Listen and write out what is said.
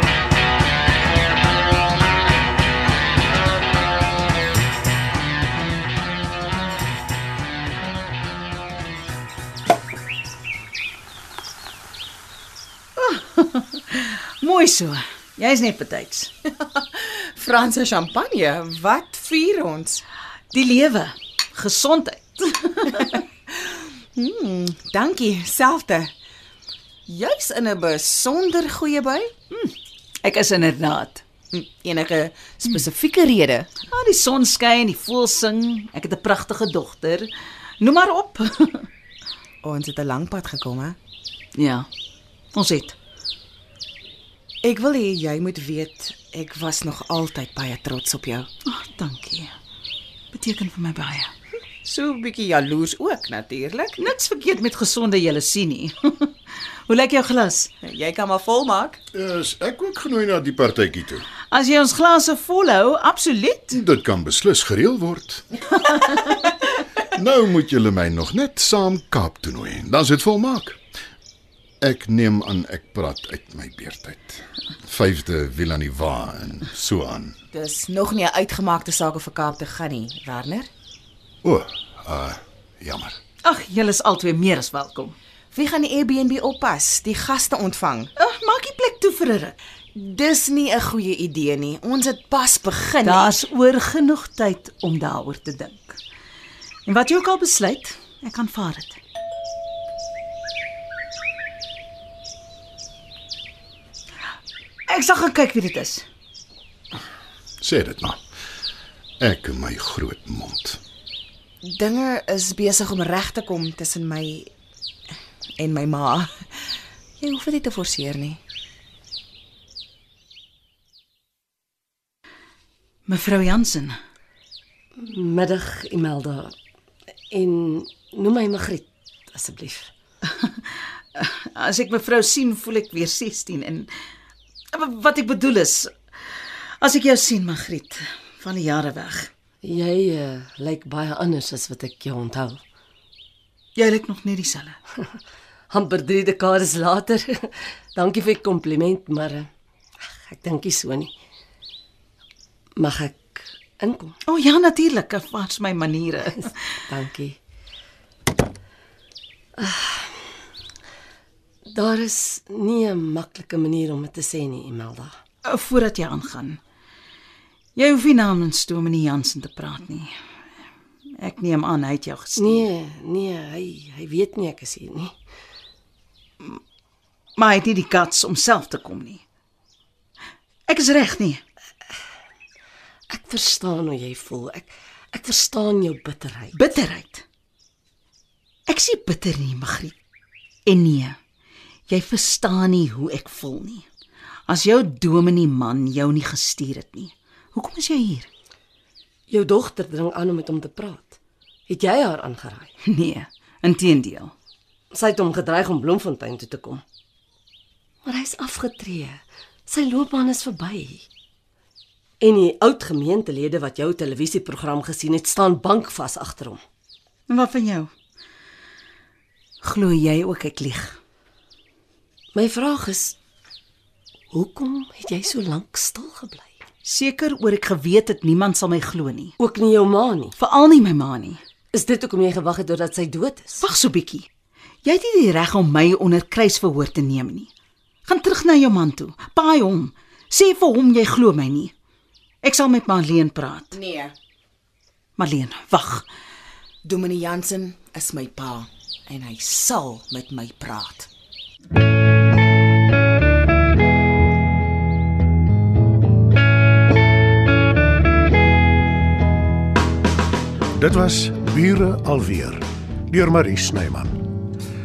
Mooi so. Jy's net betyds. Franse champagne, wat vier ons? Die lewe, gesondheid. Dankie, selfde. Jy's in 'n besonder goeie by. Ek is inderdaad. Hm, Enige spesifieke rede? Ah, die son skyn, die voëls sing. Ek het 'n pragtige dogter. Noem maar op. Ons het 'n lang pad gekom, hè. ja. Ons het. Ek wil hê jy moet weet ek was nog altyd baie trots op jou. Ag, oh, dankie. Beteken vir my baie. So 'n bietjie jaloers ook natuurlik. Niks verkeerd met gesonde jaloesie nie. Hoe lyk jou glas? Jy kan maar volmaak. Is ek ook genooi na die partytjie toe? As jy ons glase volhou, absoluut. Dit kan beslis gereël word. nou moet julle my nog net saam Kaap toe nooi. Dan's dit volmaak. Ek neem aan ek praat uit my beurtyd. Vyfde Villaniva en so aan. Dis nog nie 'n uitgemaakte saak om vir Kaap te gaan nie, Werner. O, uh jammer. Ag, julle is albei meer as welkom. Wie gaan die Airbnb oppas, die gaste ontvang? Ag, maak die plek toe vir 'n ruk. Dis nie 'n goeie idee nie. Ons het pas begin. Daar's oor genoeg tyd om daaroor te dink. En wat jy ook al besluit, ek aanvaar dit. Ek sal gaan kyk wie dit is. Sê dit maar. Ek en my groot mond. dinge is besig om reg te kom tussen my en my ma. Jy hoef dit nie te forceer nie. Mevrou Jansen, Middag, Imelda. En noem my Magriet asseblief. As ek mevrou sien, voel ek weer 16 en wat ek bedoel is as ek jou sien, Magriet, van die jare weg. Jy uh, lyk baie anders as wat ek jou onthou. Jy lyk nog net dieselfde. amper 3 dekades later. Dankie vir die kompliment, maar eh, ag, ek dink nie so nie. Mag ek inkom? O oh, ja, natuurlik, wat's my maniere. Dankie. Ah, Daar is nie 'n maklike manier om dit te sê nie, Imelda. Uh, Voordat jy aangaan. Jy hoef nie namens Dominee Jansen te praat nie. Ek neem aan hy het jou gesien. Nee, nee, hy hy weet nie ek is hier nie. Maar hy het nie die kats om self te kom nie. Ek is reg nie. Ek verstaan hoe jy voel. Ek ek verstaan jou bitterheid. Bitterheid. Ek sê bitter nie, Magriet. En nee. Jy verstaan nie hoe ek voel nie. As jou dominee man jou nie gestuur het nie. Hoekom is jy hier? Jou dogter dring aan om met hom te praat. Het jy haar aangeraai? Nee, inteendeel. Sy het hom gedreig om Bloemfontein toe te kom. Maar hy's afgetree. Sy loopbaan is verby. En die oud gemeentelede wat jou televisieprogram gesien het, staan bankvas agter hom. En wat van jou? Glo jy ook ek lieg? My vraag is hoekom het jy so lank stil gebly? Seker oor ek geweet het niemand sal my glo nie. Ook nie jou ma nie. Veral nie my ma nie. Is dit hoekom jy gewag het totdat sy dood is? Wag so bietjie. Jy het nie die reg om my onder kruisverhoor te neem nie. Gaan terug na jou man toe. Paai hom. Sê vir hom jy glo my nie. Ek sal met Marleen praat. Nee, Marleen, wag. Dominee Jansen is my pa en hy sal met my praat. Dit was Bure alweer deur Marie Snyman.